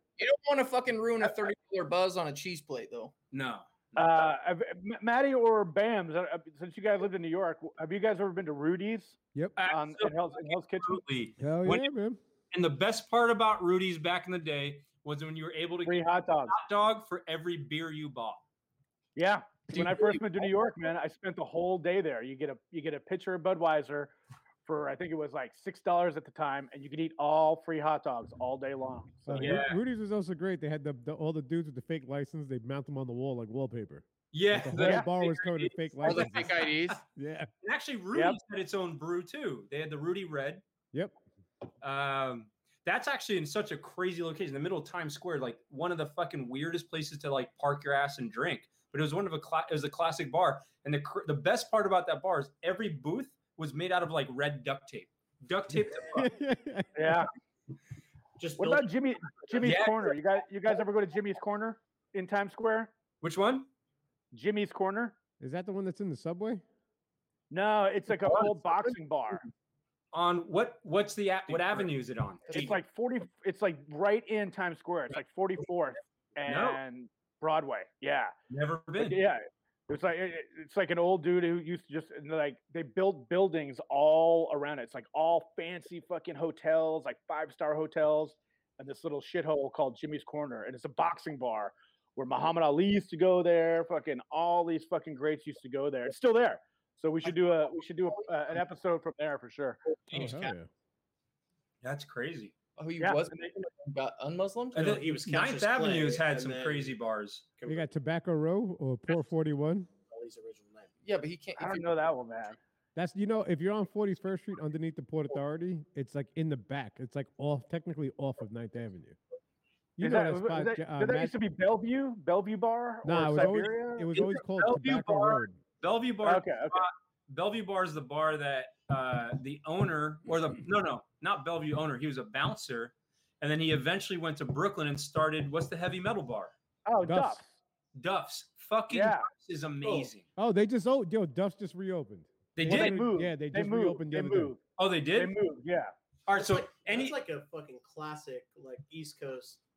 You don't want to fucking ruin a thirty dollar buzz on a cheese plate though. no. Uh, have- M- Maddie or Bams, uh, uh, since you guys lived in New York, have you guys ever been to Rudy's Yep. on in Hell's, in Hell's Kitchen? Absolutely. Hell When- yeah, man. And the best part about Rudy's back in the day was when you were able to get Free hot dogs. a hot dog for every beer you bought. Yeah. Dude, when I first moved to New York, man, I spent the whole day there. You get a you get a pitcher of Budweiser for I think it was like six dollars at the time, and you could eat all free hot dogs all day long. So Uh, Ru- yeah. Rudy's was also great. They had the, the all the dudes with the fake license. They mount them on the wall like wallpaper. Yeah. The whole that's bar was favorite covered in is- fake All the licenses. fake IDs. Yeah. And actually, Rudy's had its own brew too. They had the Rudy Red. Yep. Um, that's actually in such a crazy location, in the middle of Times Square, like one of the fucking weirdest places to like park your ass and drink. But it was one of a cla- it was a classic bar, and the cr- the best part about that bar is every booth was made out of like red duct tape, duct tape. yeah. Just What build- about Jimmy Jimmy's Yeah. Corner? You guys you guys ever go to Jimmy's Corner in Times Square? Which one? Jimmy's Corner? Is that the one that's in the subway? No, it's like a old boxing bar. On what? What's the a- what avenue is it on? It's like forty. It's like right in Times Square. It's like forty fourth and Broadway. Yeah. never Like, been. yeah it's like it- it- it's like an old dude who used to just and like they built buildings all around it it's like all fancy fucking hotels like five star hotels and this little shithole called jimmy's corner and it's a boxing bar where muhammad ali used to go there fucking all these fucking greats used to go there it's still there so we should do a we should do a, uh, an episode from there for sure Oh, Jeez, hell Cap- yeah. That's crazy. Who Oh, he Yeah, was and they- got unmuslimed? And know, then he was Ninth Cassius Avenue's Clay, had and some then- crazy bars. You got Tobacco Row or Poor 41. Ali's original name. Yeah, but he can't. i if don't you- know that one man That's you know, if you're on 41st Street underneath the Port Authority, it's like in the back. It's like off, technically off of 9th Avenue. You Is know that, that was- spot? was that, Ja- uh, did that Matt- used to be bellevue bellevue bar Nah, it or was always- siberia it was Is always it called Bellevue Tobacco Bar? Road. Bellevue Bar okay okay Bellevue Bar is the bar that uh, the owner or the no no not Bellevue owner. He was a bouncer, and then he eventually went to Brooklyn and started what's the heavy metal bar? oh Duff's. Duff's. Duff's. Fucking Yeah. Duff's is amazing. Oh, they just oh, yo, Duff's just reopened. They Well, did. They moved. Yeah, they They just moved. reopened the they other day. moved. oh, they They did. moved. Yeah. All right. So Like, any that's like a fucking classic, like East Coast,